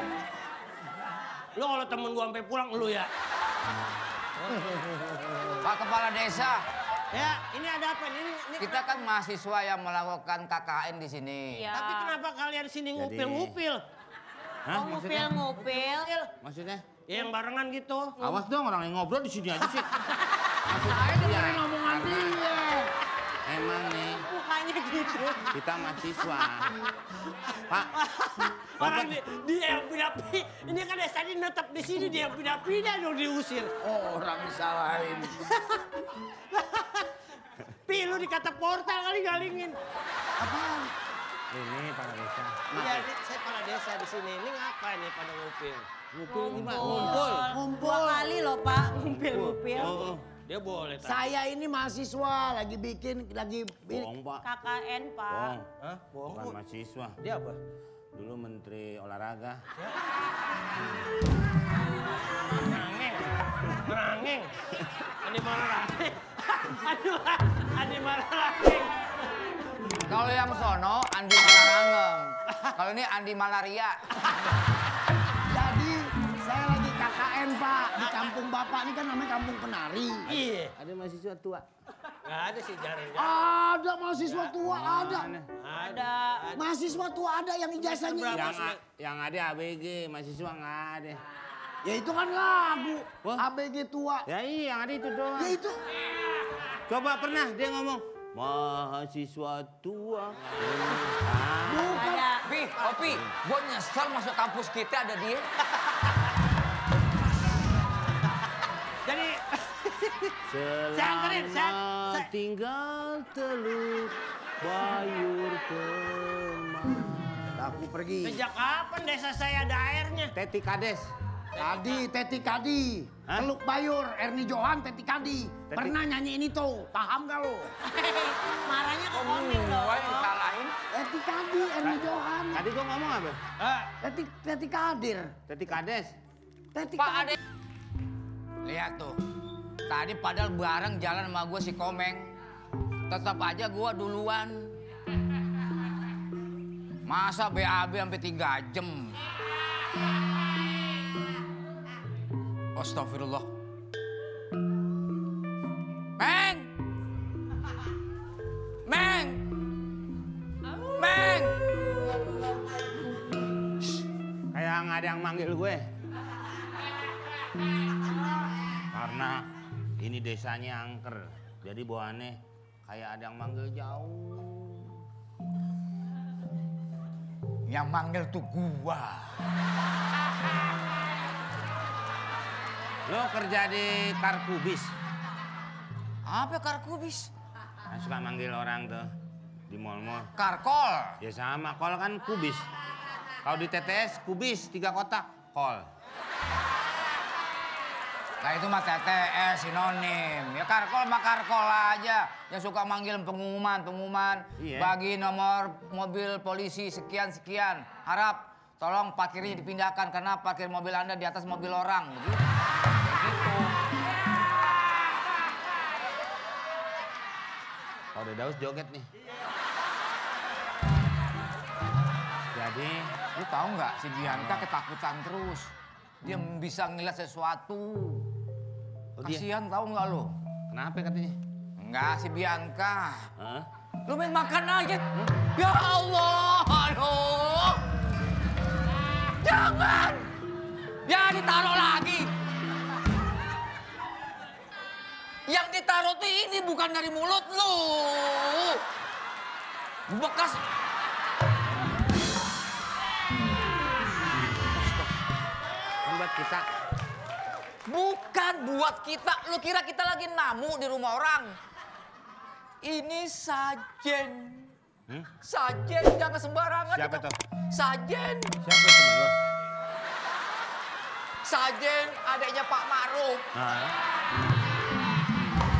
Lu kalau temen gua sampai pulang lu ya. Pak Kepala Desa, Ya, ini ada apa? Ini, ini kita kan mahasiswa yang melakukan KKN di sini. Iya. Tapi kenapa kalian sini ngupil-ngupil? Hah, Oh maksudnya? ngupil ngupil. Maksudnya? Ya yang barengan gitu. Awas dong orang yang ngobrol di sini aja sih. Saya dengerin omongan dia. Emang nih Mukanya gitu. kita mahasiswa. Pak, Orang di, dia yang pindah-pindah. Ini kan dari tadi netep di sini dia yang pindah-pindah dong diusir. Oh, orang disalahin. Pi, lu dikata portal kali galingin. Apaan? ini para desa. Iya, ini saya kepala desa di sini. Ini ngapain nih pada ngupil? Ngumpul, Ngumpul. ngumpul. Ngumpul. Dua kali loh Pak, ngumpil-ngumpil. Oh, oh. Dia boleh tadi. Saya ini mahasiswa lagi bikin lagi Bohong, Pak. KKN, Pak. Bohong. Hah? Bohong. Bukan mahasiswa. Dia apa? Dulu menteri olahraga. Merangeng. Merangeng. Andi Mararangeng. Aduh, Andi Mararangeng. Kalau yang sono Andi Malarangeng. Kalau ini Andi Malaria. KKN Pak di kampung Bapak ini kan namanya kampung penari. Iya. Ada mahasiswa tua. Gak ada sih jarang. Ada mahasiswa tua ada. Ada. Mahasiswa tua ada yang ijazahnya. Berapa Yang, yang ada ABG, mahasiswa nggak ada. Ya itu kan lagu Wah. ABG tua. Ya iya, yang ada itu doang. Ya itu Coba pernah dia ngomong, mahasiswa tua. Ah, bukan. Ada. Pi, Opi, gue nyesel masuk kampus kita ada dia. Selama saya- tinggal teluk bayur teman. Aku pergi. sejak kapan desa saya ada airnya? Teti Kades. Kadi, Teti Kadi. Hah? Teluk Bayur, Erni Johan, Teti Kadi. Teti- Pernah nyanyi ini tuh, paham gak lo? Marahnya ke komik dong. Gue yang disalahin. Teti Kadi, Erni Johan. Tadi gua ngomong apa? Ah, Teti, Teti Kadir. Teti Kades. Teti Pak. Lihat tuh. Tadi padahal bareng jalan sama gue si Komeng. Tetap aja gue duluan. Masa BAB sampai 3 jam. Astagfirullah. Meng! Meng! Meng! Kayak nggak ada yang manggil gue. Karena ini desanya angker. Jadi bawaannya kayak ada yang manggil jauh. Yang manggil tuh gua. Lo kerja di Karkubis. Apa karkubis? Kan suka manggil orang tuh di mall-mall. Karkol. Ya sama, kol kan kubis. Kalau di TTS kubis tiga kotak, kol. Nah itu mah TTS sinonim. Ya karkol mah karkol aja. Yang suka manggil pengumuman, pengumuman. Iya. Bagi nomor mobil polisi sekian-sekian. Harap tolong parkirnya dipindahkan karena parkir mobil Anda di atas mobil orang. Begitu. Gitu. Kalau udah daus joget nih. Jadi, Lu tahu nggak si Bianca ketakutan terus. Dia bisa ngeliat sesuatu. Oh? Kasihan tahu nggak lu? kenapa katanya? Enggak si Bianca. Hah? Lu main makan aja. Ya Allah, aduh. Jangan. Ya ditaruh lagi. Yang ditaruh tuh ini bukan dari mulut lu. Bekas kita. bukan buat kita. Lu kira kita lagi namu di rumah orang. Ini sajen. Hmm? Sajen jangan sembarangan. Siapa tuh? Sajen. Siapa lo? Sajen adiknya Pak Ma'ruf. Nah,